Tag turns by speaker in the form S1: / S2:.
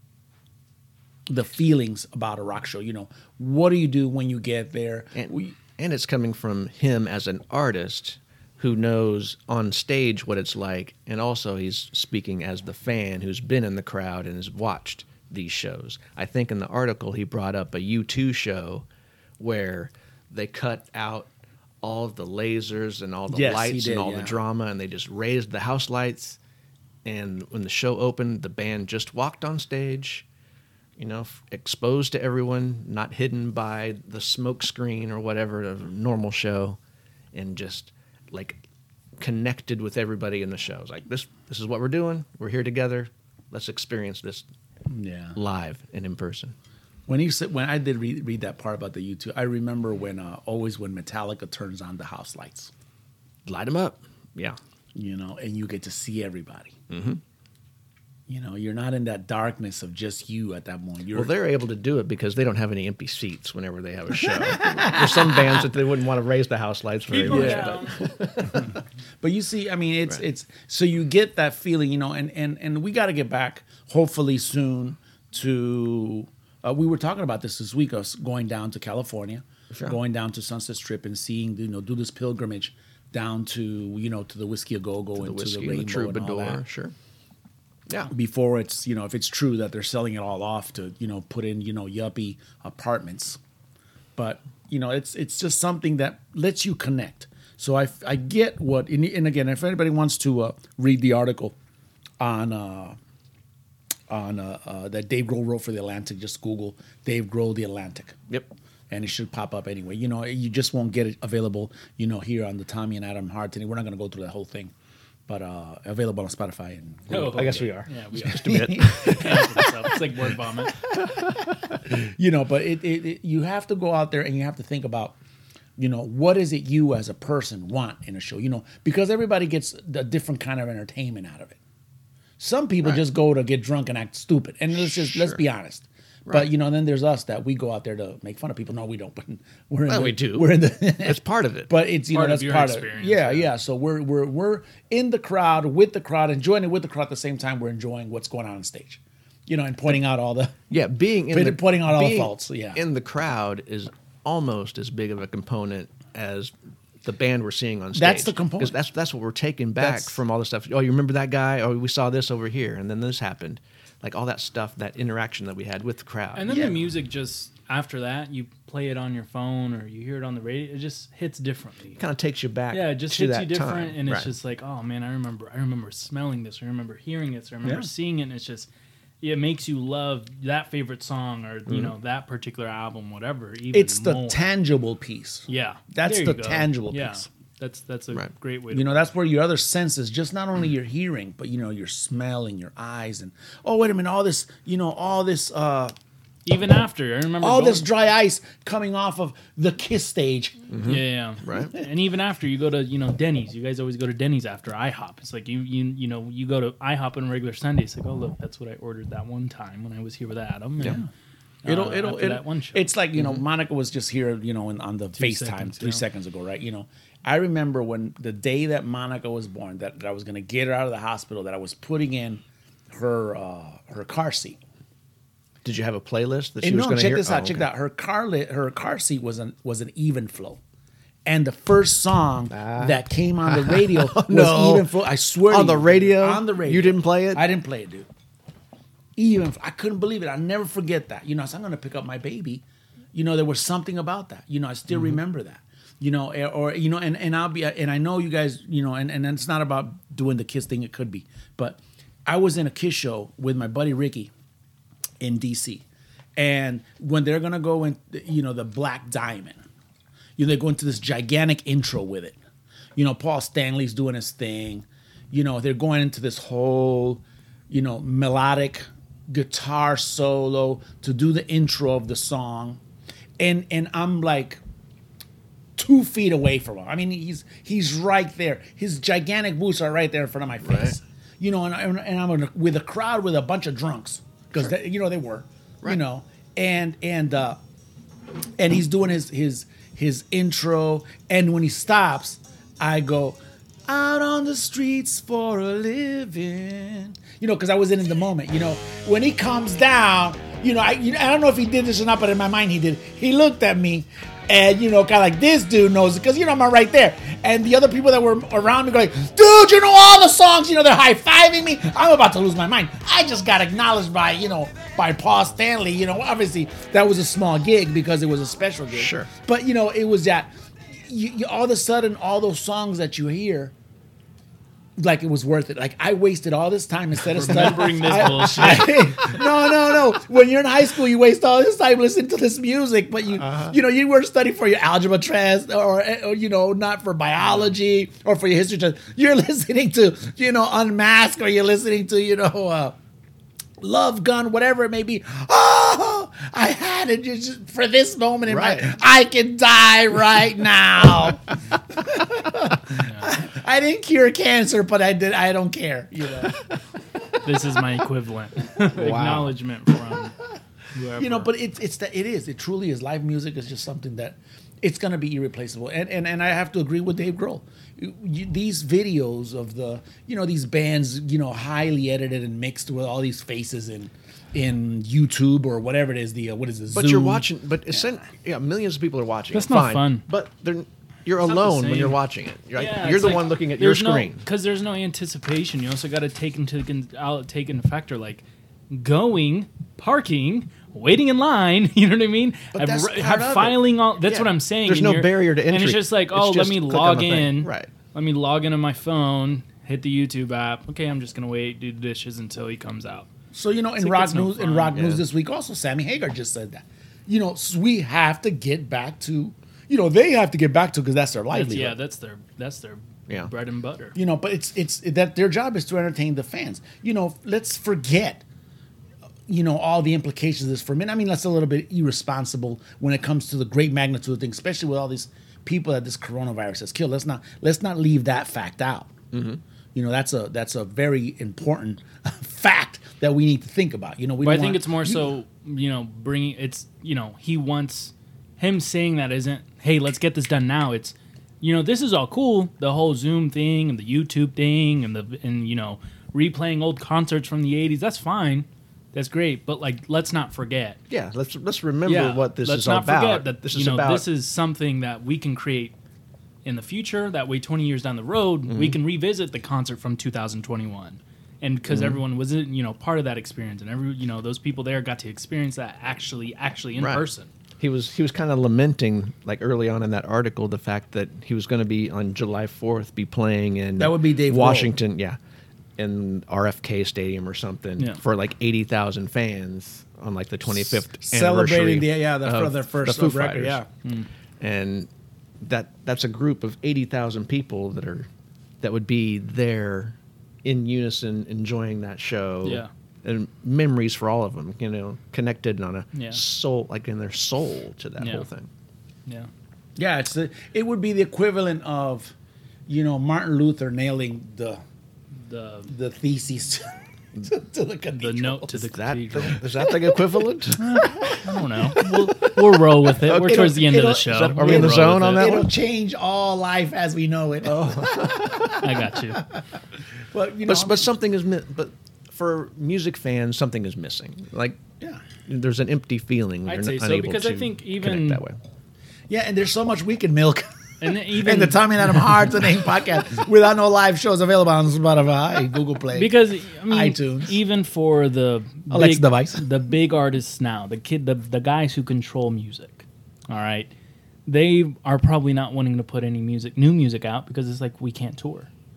S1: the feelings about a rock show. You know, what do you do when you get there?
S2: and
S1: we,
S2: and it's coming from him as an artist who knows on stage what it's like and also he's speaking as the fan who's been in the crowd and has watched these shows i think in the article he brought up a u2 show where they cut out all of the lasers and all the
S1: Yes, he
S2: lights
S1: did,
S2: and all
S1: yeah.
S2: the drama and they just raised the house lights and when the show opened the band just walked on stage you know, f- exposed to everyone, not hidden by the smoke screen or whatever of a normal show, and just like connected with everybody in the show. It's like this this is what we're doing. We're here together. Let's experience this
S1: Yeah.
S2: live and in person.
S1: When you said when I did read, read that part about the YouTube, I remember when uh, always when Metallica turns on the house lights,
S2: Light them up. Yeah.
S1: you know, and you get to see everybody. Mm-hmm. You know, you're not in that darkness of just you at that moment. You're
S2: Well, they're able to do it because they don't have any empty seats whenever they have a show. There's some bands that they wouldn't want to raise the house lights very much.
S3: Yeah.
S1: But you see, I mean, it's
S2: Right.
S1: it's so you get that feeling, you know, and and and we got to get back hopefully soon to. Uh, we were talking about this this week, us going down to California,
S2: Sure.
S1: going down to Sunset Strip and seeing, you know, do this pilgrimage down to you know to the whiskey a go go
S2: The
S1: and to
S2: whiskey,
S1: the
S2: the,
S1: rainbow and all
S2: troubadour,
S1: that.
S2: sure. Yeah.
S1: Before it's you know if it's true that they're selling it all off to you know put in you know yuppie apartments, but you know it's it's just something that lets you connect so i i get what and, and again if anybody wants to uh, read the article on uh on uh, uh that dave grohl wrote for the atlantic just google dave grohl the atlantic
S2: Yep.
S1: and it should pop up anyway you know you just won't get it available you know here on the tommy and adam hart and we're not going to go through the whole thing but uh available on spotify and
S2: I guess we are.
S3: Yeah, we are. Just a bit. it's like word vomit.
S1: you know but it, it, it you have to go out there and you have to think about you know what is it you as a person want in a show you know because everybody gets a different kind of entertainment out of it some people just go to get drunk and act stupid and let's just let's be honest but you know then there's us that we go out there to make fun of people no we don't but we're in
S2: Well,
S1: the,
S2: we do.
S1: we're in the
S2: That's part of it.
S1: but it's you
S3: Part
S1: know
S3: of
S1: that's
S3: your
S1: part of
S3: experience,
S1: yeah, yeah
S3: yeah.
S1: so we're we're we're in the crowd with the crowd enjoying it with the crowd at the same time we're enjoying what's going on on stage you know and pointing out all the
S2: yeah, being in
S1: Put-
S2: the,
S1: putting on all
S2: being
S1: faults, yeah.
S2: in the crowd is almost as big of a component as the band we're seeing on stage.
S1: That's the component.
S2: 'Cause That's that's what we're taking back
S1: That's-
S2: from all the stuff. Oh, you remember that guy? Oh, we saw this over here, and then this happened. Like all that stuff, that interaction that we had with the crowd.
S3: And then the music just after that, you play it on your phone or you hear it on the radio. It just hits differently.
S2: kind of takes you back.
S3: Yeah, it just
S2: to
S3: hits
S2: that
S3: you different,
S2: time.
S3: and it's
S2: Right.
S3: just like, oh man, I remember, I remember smelling this, I remember hearing this, I remember
S1: Yeah.
S3: seeing it. And it's just, it makes you love that favorite song or you know that particular album, whatever. Even
S1: it's the
S3: more.
S1: tangible piece
S3: Yeah,
S1: That's
S3: there
S1: the
S3: you go.
S1: tangible
S3: Yeah,
S1: piece.
S3: that's that's a
S2: Right.
S3: great way. To,
S1: you know that's where your other senses just not only your hearing but you know your smell and your eyes and oh wait a minute all this you know all this uh
S3: even after I remember
S1: all this
S3: going-
S1: dry ice coming off of the kiss stage
S3: yeah, yeah,
S2: Mm-hmm. Right.
S3: And even after you go to you know Denny's, you guys always go to Denny's after IHOP. It's like you you you know you go to IHOP on a regular Sunday. It's like oh look, that's what I ordered that one time when I was here with Adam. Yeah.
S1: it'll it'll,
S3: after
S1: it'll
S3: that one show.
S1: it's like you know
S2: Mm-hmm.
S1: monica was just here you know in, on the facetime
S3: seconds,
S1: three
S3: yeah.
S1: seconds ago right you know i remember when the day that monica was born that, that i was going to get her out of the hospital that i was putting in her uh her car seat
S2: Did you have a playlist that she
S1: And
S2: was
S1: no,
S2: going to
S1: check
S2: hear?
S1: this out.
S2: Oh,
S1: Check
S2: okay.
S1: that. Her car lit, her car seat was an was an even flow, and the first song that came on the radio was
S2: Ah. Oh, No.
S1: even flow. I swear
S2: On
S1: to
S2: the
S1: you.
S2: radio?
S1: on the radio.
S2: You didn't play it?
S1: I didn't play it, dude. Even Flo- I couldn't believe it. I never forget that. You know, so I'm gonna pick up my baby. You know, there was something about that. You know, I still
S2: Mm-hmm.
S1: remember that. You know, eh, or you know, and and I'll be and I know you guys. You know, and and it's not about doing the kiss thing. It could be, but I was in a kiss show with my buddy Ricky in DC. And when they're gonna go in, you know, the Black Diamond, you know, they go into this gigantic intro with it. You know, Paul Stanley's doing his thing. You know, they're going into this whole, you know, melodic guitar solo to do the intro of the song. And and I'm like, two feet away from him. I mean, he's he's right there. His gigantic boots are right there in front of my face. You know, and, and, and I'm in a, with a crowd with a bunch of drunks because you know they were, you know, and and uh, and he's doing his his his intro, and when he stops, I go out on the streets for a living. You know, because I was in the moment. You know, when he comes down, you know, I you know, I don't know if he did this or not, but in my mind he did. He looked at me, and you know, kind of like this dude knows because you know I'm right there, and the other people that were around me go like, dude, you know all the songs. You know, they're high fiving me. I'm about to lose my mind. I just got acknowledged by you know by Paul Stanley. You know, obviously that was a small gig because it was a special gig.
S2: Sure.
S1: but you know, it was that. You, you, all of a sudden, all those songs that you hear like it was worth it. Like I wasted all this time instead of studying.
S3: Remembering this
S1: I-
S3: bullshit.
S1: I- no, no, no. When you're in high school, you waste all this time listening to this music, but you,
S3: Uh-huh.
S1: you know, you weren't studying for your algebra test or, or you know, not for biology or for your history test. You're listening to, you know, Unmask or you're listening to, you know, uh, Love Gun, whatever it may be. Oh, I had it just for this moment in my.
S2: Right.
S1: I can die right now. I didn't cure cancer, but I did. I don't care. You know.
S3: This is my equivalent acknowledgement from whoever.
S1: you know, but it's it's that it is. It truly is. Live music is just something that it's gonna be irreplaceable. And and and I have to agree with Dave Grohl. You- you- these videos of the you know these bands you know highly edited and mixed with all these faces in in YouTube or whatever it is the uh, what is it?
S2: But you're
S1: Zoom.
S2: watching. But yeah. yeah, millions of people are watching.
S3: That's
S2: it,
S3: not
S2: fine,
S3: fun.
S2: But they're you're
S3: not the
S2: alone when
S3: same.
S2: you're watching it. You're,
S3: Yeah,
S2: you're
S3: it's
S2: the
S3: like,
S2: one looking at your
S3: there's no-
S2: screen.
S3: Because there's no anticipation. You also got to take into con- out take into factor like going, parking, waiting in line. You know what I mean?
S2: But
S3: I've
S2: that's
S3: re-
S2: part
S3: I've
S2: of it.
S3: filing all. That's
S2: Yeah.
S3: what I'm saying.
S2: There's
S3: and
S2: no
S3: you're-
S2: barrier to
S3: And
S2: entry.
S3: it's just like,
S2: It's
S3: oh, let
S2: just
S3: me
S2: click on
S3: log
S2: the thing.
S3: in.
S2: Right.
S3: Let me log into my phone. Hit the YouTube app. Okay, I'm just gonna wait, do the dishes until he comes out.
S1: So you know, in
S3: like
S1: rock
S3: it's no
S1: news, in
S3: fun,
S1: rock
S2: yeah.
S1: news this week, also Sammy Hagar just said that. You know, s we have to get back to, you know, they have to get back to because that's their
S3: That's,
S1: livelihood.
S3: yeah, that's their that's their
S2: Yeah.
S3: bread and butter.
S1: you know, but it's it's that their job is to entertain the fans. You know, let's forget, you know, all the implications of this for a minute. I mean, that's a little bit irresponsible when it comes to the great magnitude of things, especially with all these people that this coronavirus has killed. Let's not let's not leave that fact out.
S3: Mm-hmm.
S1: You know, that's a that's a very important fact that we need to think about. You know, we.
S3: But I
S1: don't
S3: think
S1: want-
S3: it's more
S1: you-
S3: so, you know, bringing it's, you know, he wants him saying that isn't, hey, let's get this done now. It's, you know, this is all cool, the whole Zoom thing and the YouTube thing and the and you know, replaying old concerts from the 80s. That's fine. That's great, but like let's not forget.
S2: yeah, let's let's remember what this
S3: let's
S2: is
S3: not
S2: about.
S3: forget that
S2: this
S3: you
S2: is
S3: know,
S2: about.
S3: this is something that we can create in the future. That way, 20 years down the road,
S2: Mm-hmm.
S3: we can revisit the concert from 2021, and
S2: Mm-hmm.
S3: because everyone was in, you know part of that experience, and every you know those people there got to experience that actually actually in
S2: Right.
S3: person.
S2: he was he was kind of lamenting like early on in that article the fact that he was going to be on July 4th be playing in
S1: That would be Dave Grohl.
S2: Washington yeah in RFK Stadium or something
S3: Yeah.
S2: for like 80,000 fans on like the 25th
S1: Celebrating
S2: anniversary
S1: the- yeah, the- for
S2: of
S1: their first
S2: the Foo Fighters.
S1: record, yeah. Hmm.
S2: and that that's a group of 80,000 people that are that would be there in unison enjoying that show
S3: Yeah.
S2: and memories for all of them you know connected on a
S3: Yeah.
S2: soul like in their soul to that
S3: Yeah.
S2: whole thing
S3: Yeah,
S1: Yeah, it's the, it would be the equivalent of, you know, Martin Luther nailing the
S3: the
S1: the theses to, to, the
S3: the
S1: cathedral.
S3: note to the
S2: Is that
S3: cathedral.
S2: the- is that the equivalent?
S3: I don't know. We'll, we'll roll with it. We're
S1: It'll-
S3: towards the end of the
S1: it'll-
S3: show.
S2: that- are we in the
S3: We'll roll
S2: zone
S3: with
S2: on
S3: it.
S2: that
S1: It'll
S2: one?
S1: change all life as we know it.
S3: I got you.
S1: But you know,
S2: But but something is mi- but for music fans something is missing. Like
S1: yeah,
S2: there's an empty feeling. when
S3: I'd
S2: you're
S3: say
S2: n-
S3: so,
S2: unable
S3: because I
S2: to
S3: think
S2: connect
S3: even-
S2: that way.
S1: yeah, and there's so much we can milk.
S3: And then even
S1: And the Tommy and Adam Hard to Name podcast without no live shows available on Spotify, Google Play.
S3: because I mean,
S1: iTunes.
S3: even for the
S1: Alexa
S3: big-
S1: device.
S3: the big artists now, the kid, the the guys who control music, all right, they are probably not wanting to put any music, new music out because it's like we can't tour.